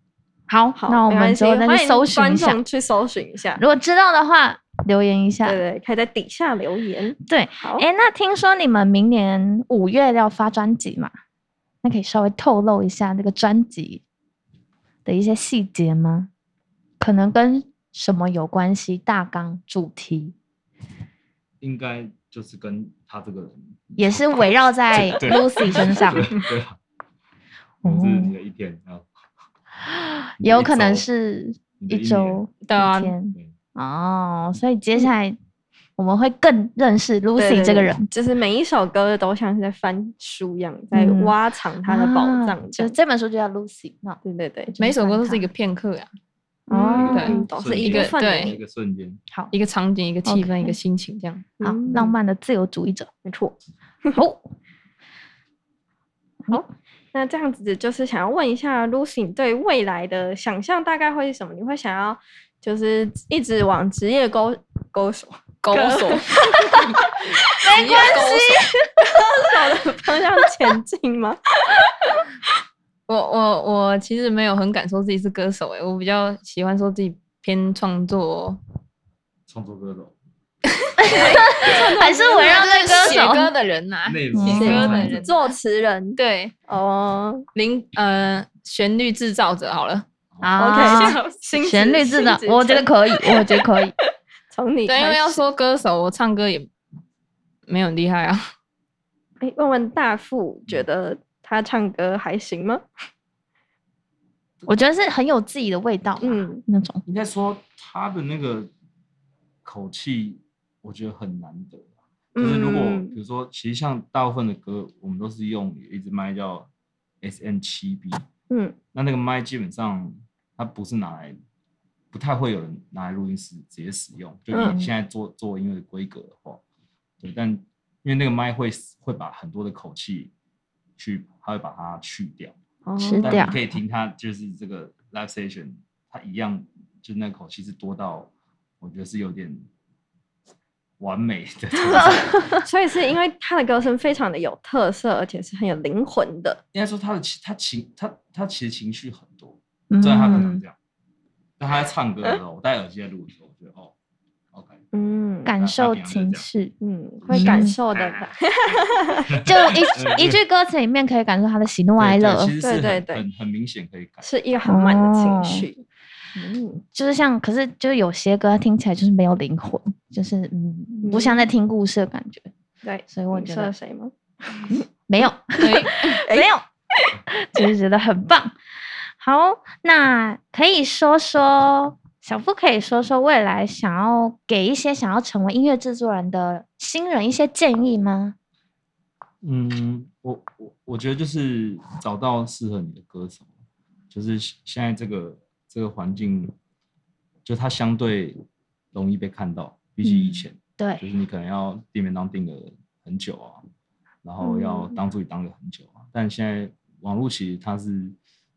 好，好，那我没关们系之后再去搜寻一欢迎观下，众去搜寻一下如。果知道的话留言一下对。对，可以在底下留言。对，好，哎，那听说你们明年五月要发专辑嘛？那可以稍微透露一下这个专辑的一些细节吗？可能跟什么有关系？大纲、主题应该就是跟他这个人也是围绕在对 Lucy 身上，对对啊，哦你是你的一天啊，也有可能你的是一一周你的一嗯周、对啊一天对哦。所以接下来我们会更认识 Lucy 这个人，就是每一首歌都像是在翻书一样，在嗯挖藏他的宝藏啊这就样。这本书就叫 Lucy 那对对对，每首歌都是一个片刻呀、哦对嗯都是瞬一个间范对一个瞬间，好一个场景、一个气氛 OK 一个心情这样。好嗯浪漫的自由主义者，没错。 好。那这样子就是想要问一下 Lucy，你对未来的想象大概会是什么？你会想要就是一直往职业勾勾手 狗 手，没关系。的方向前进 吗？我我我其实没有很敢说自己是歌手诶、欸我比较喜欢说自己偏创作，哦创作歌手 还是围绕在就是写歌啊歌手。的人呐、内容啊写歌的人作词人对，哦零呃旋律制造者好了， 啊，OK，新职旋律制造，我觉得可以，我觉得可以。从你对，因开为要始说歌手，我唱歌也没有很厉害啊。哎，问问大富，觉得他唱歌还行吗？我觉得是很有自己的味道，嗯，嗯，那种应该说他的那个口气，我觉得很难得。啊就是如果嗯比如说，其实像大部分的歌，我们都是用一支麦叫 S N 七 B，嗯，那那个麦基本上它不是拿来，不太会有人拿来录音室直接使用。就嗯你现在做、做音乐的规格的话，对，但因为那个麦会会把很多的口气去，它会把它去掉，哦吃但掉你可以听它就是这个 live session，它一样就是那口气是多到我觉得是有点完美的程度。 所以是因为他的歌声非常的有特色，而且是很有灵魂的。应该说他的情，他情，他他其实情绪很多，嗯虽然他可能这样，但他在唱歌的时候，我戴耳机在录的时候，我觉得哦，OK，嗯，感受啊情绪，嗯会感受的吧。就 一一句歌词里面可以感受他的喜怒哀对嗯对乐其，实是对对很对很很明显可以感受。是一个很满的哦情绪。嗯，就是像，可是就是有些歌听起来就是没有灵魂，就是嗯，不像在听故事的感觉，对，所以我你觉说得的谁吗？没有。 没有，就是觉得很棒。 好，那可以说说小付，可以说说未来想要给一些想要成为音乐制作人的新人一些建议吗？嗯，我我我觉得就是找到适合你的歌手，就是现现在这个这个环境，就它相对容易被看到，比起以嗯前。就对，是你可能要店面当定个很久啊，然后要嗯当助理当个很久啊。但现在网络其实它是